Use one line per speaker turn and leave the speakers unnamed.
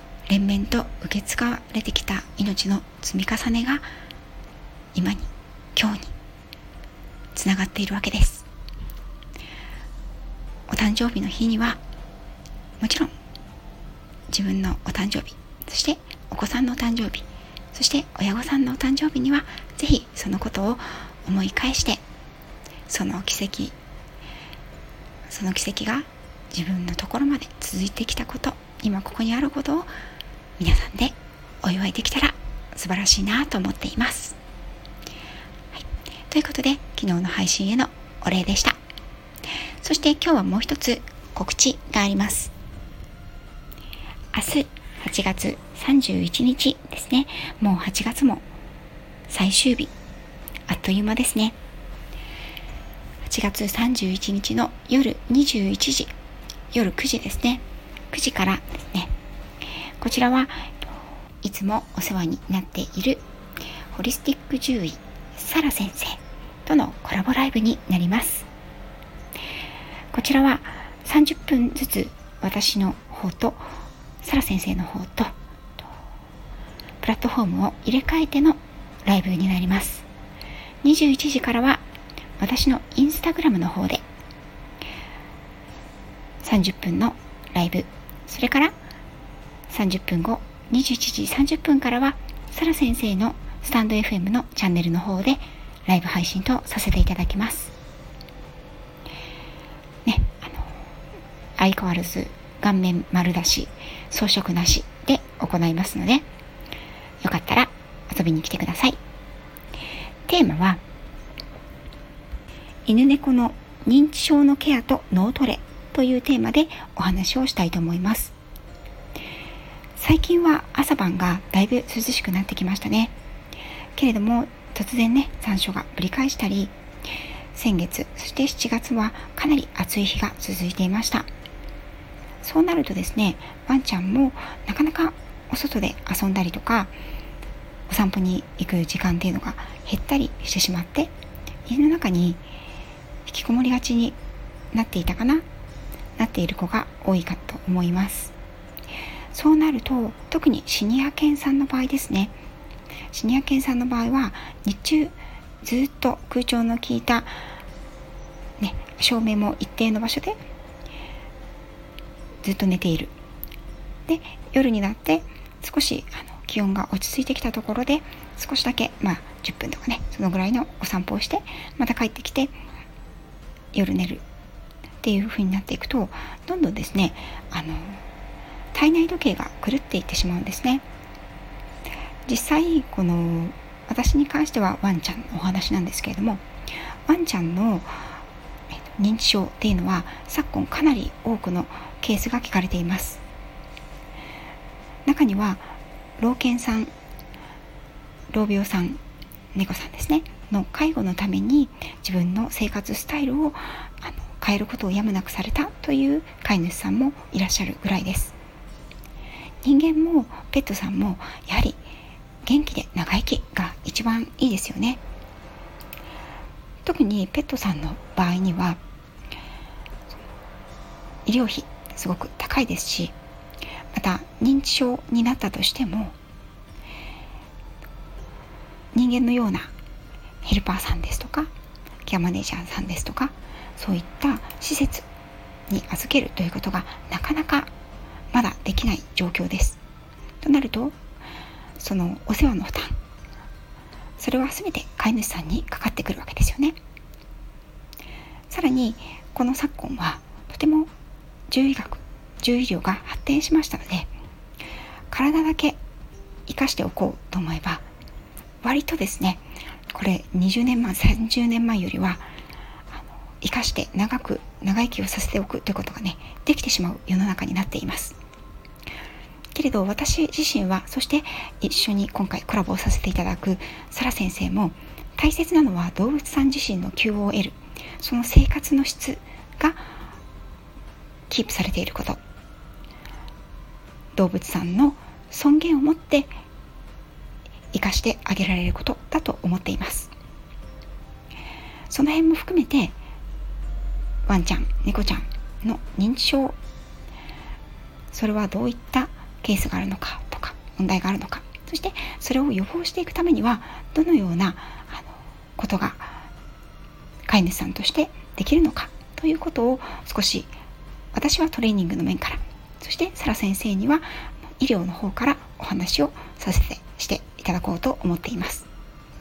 連綿と受け継がれてきた命の積み重ねが今に今日につながっているわけです。お誕生日の日にはもちろん自分のお誕生日そしてお子さんのお誕生日そして親御さんのお誕生日には是非そのことを思い返してその奇跡その奇跡が自分のところまで続いてきたこと今ここにあることを皆さんでお祝いできたら素晴らしいなと思っています、ということで昨日の配信へのお礼でした。そして今日はもう一つ告知があります。明日8月31日ですね。もう8月も最終日。あっという間ですね。8月31日の夜21時。夜9時ですね。9時からですね。こちらはいつもお世話になっているホリスティック獣医サラ先生。とのコラボライブになります。こちらは30分ずつ私の方とサラ先生の方とプラットフォームを入れ替えてのライブになります。21時からは私のインスタグラムの方で30分のライブ。それから30分後21時30分からはサラ先生のスタンド FM のチャンネルの方でライブ配信とさせていただきます。ねあの相変わらず顔面丸出し装飾なしで行いますのでよかったら遊びに来てください。テーマは犬猫の認知症のケアと脳トレというテーマでお話をしたいと思います。最近は朝晩がだいぶ涼しくなってきましたね。けれども突然ね残暑がぶり返したり先月そして7月はかなり暑い日が続いていました。そうなるとですねワンちゃんもなかなかお外で遊んだりとかお散歩に行く時間っていうのが減ったりしてしまって家の中に引きこもりがちになっていたかななっている子が多いかと思います。そうなると特にシニア犬さんの場合ですねシニア犬さんの場合は日中ずっと空調の効いた、ね、照明も一定の場所でずっと寝ている。で夜になって少しあの気温が落ち着いてきたところで少しだけまあ10分とかねそのぐらいのお散歩をしてまた帰ってきて夜寝る。っていう風になっていくとどんどんですねあの体内時計が狂っていってしまうんですね。実際この私に関してはワンちゃんのお話なんですけれどもワンちゃんの認知症っていうのは昨今かなり多くのケースが聞かれています。中には老犬さん老病さん猫さんですねの介護のために自分の生活スタイルをあの変えることをやむなくされたという飼い主さんもいらっしゃるぐらいです。人間もペットさんもやはり元気で長生きが一番いいですよね特にペットさんの場合には医療費すごく高いですしまた認知症になったとしても人間のようなヘルパーさんですとかケアマネージャーさんですとかそういった施設に預けるということがなかなかまだできない状況です。となるとそのお世話の負担それは全て飼い主さんにかかってくるわけですよね。さらにこの昨今はとても獣医学獣医療が発展しましたので体だけ生かしておこうと思えば割とですねこれ20年前30年前よりは生かして長く長生きをさせておくということがねできてしまう世の中になっていますけれど私自身はそして一緒に今回コラボをさせていただくサラ先生も大切なのは動物さん自身の QOL その生活の質がキープされていること。動物さんの尊厳を持って生かしてあげられることだと思っています。その辺も含めてワンちゃん猫ちゃんの認知症それはどういったケースがあるのかとか問題があるのか。そしてそれを予防していくためにはどのようなあのことが飼い主さんとしてできるのかということを少し私はトレーニングの面からそしてサラ先生には医療の方からお話をさせてしていただこうと思っています。